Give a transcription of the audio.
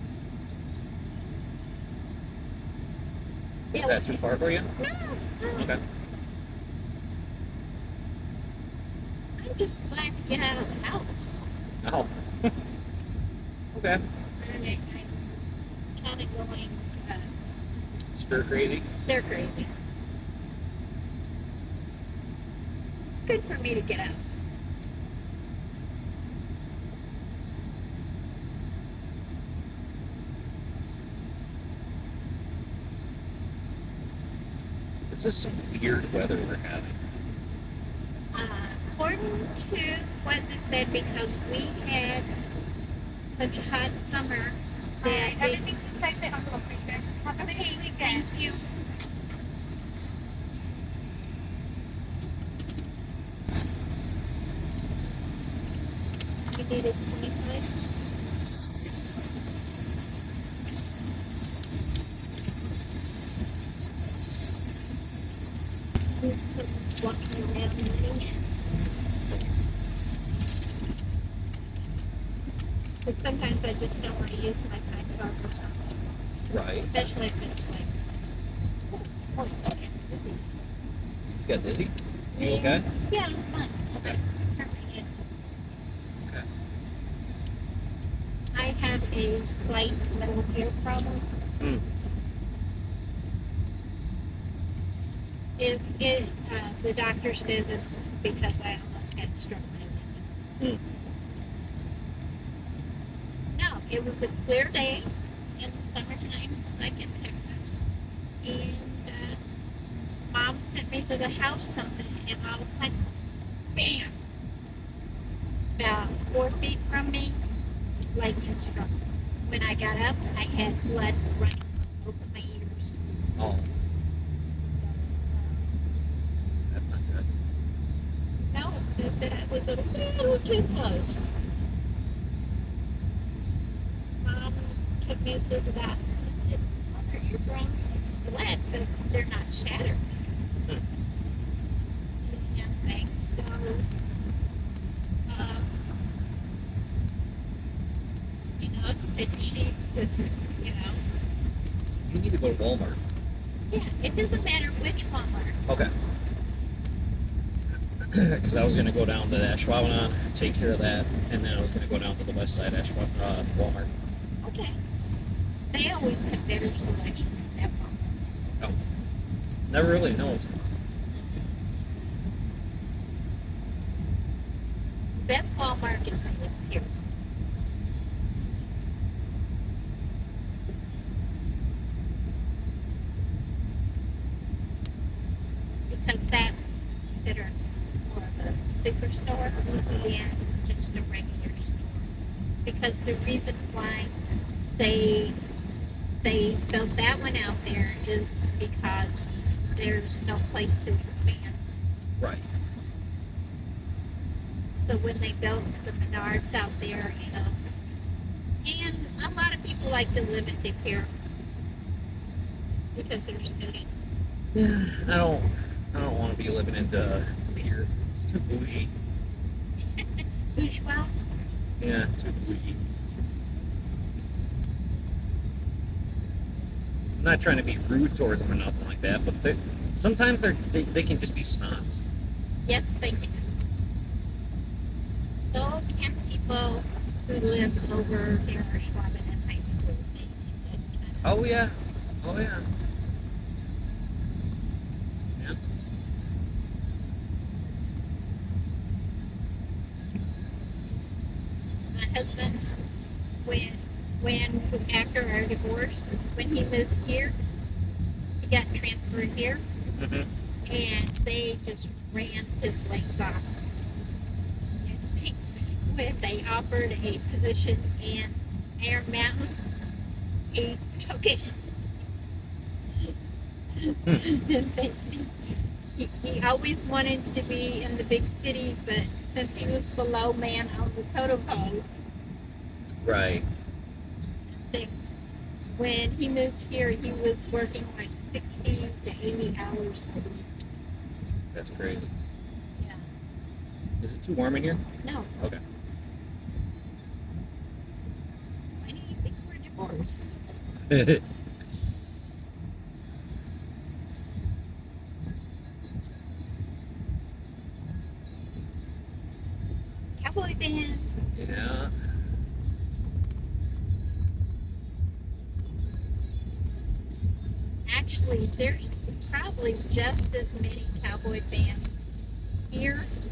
Is Yeah, that too far for you? no, no. Okay. I'm just glad to get out of the house. Oh. okay. I'm kind of going uh, Stir crazy. stir crazy. It's good for me to get out. This is some weird weather we're having. Uh, according to what they said, because we had such a hot summer that uh, we... Like that okay, thank you. You needed 25? walking around me. Sometimes I just don't want to use my kind of arm or something. Right. Especially if it's like, oh, I got dizzy. You got dizzy? You okay? Yeah, I'm fine. Okay. okay. I have a slight middle care problem. Hmm. It, it, uh, the doctor says it's because I almost got struck by lightning. Hmm. No, it was a clear day in the summertime, like in Texas, and uh, mom sent me to the house something, and I was like, bam! About four feet from me, lightning struck. When I got up, I had blood running over my ears. Oh, So, that's not good. uh, no, they said I was a little too close. Mom me to the doctor and said, your bones bled, but they're not shattered. Hmm. And things, so, um, you know, said she just, you know, You need to go to Walmart. yeah, it doesn't matter which Walmart. Okay. Because I was going to go down to Ashwaubenon, take care of that, and then I was going to go down to the west side Ashwa- uh, Walmart. They always have better selection at that Walmart. Never really knows. Best Walmart is in here. Because that's considered more of a superstore than mm-hmm. just a regular store. Because the reason why they that one out there is because there's no place to expand. Right. So when they built the Menards out there, you know, and a lot of people like to live in De Pere because they're snooty. I don't. I don't want to be living in uh, De Pere. It's too bougie. Bourgeois. Yeah, too bougie. I'm not trying to be rude towards them or nothing like that, but they, sometimes they're, they they can just be snobs. Yes, they can. So can people who live over there Schwaben in high school. They, they kind of- Oh yeah. Oh yeah. Yeah. my husband, when when after our divorce, when he moved here, he got transferred here. hmm and they just ran his legs off. They- When they offered a position in Air Mountain, he took it. And they- he, he always wanted to be in the big city, but since he was the low man on the totem pole, Right. Things. When he moved here, he was working like 60 to 80 hours a week. That's crazy. Yeah. Is it too warm in here? No. Okay. Why do you think we're divorced? There's probably just as many cowboy bands here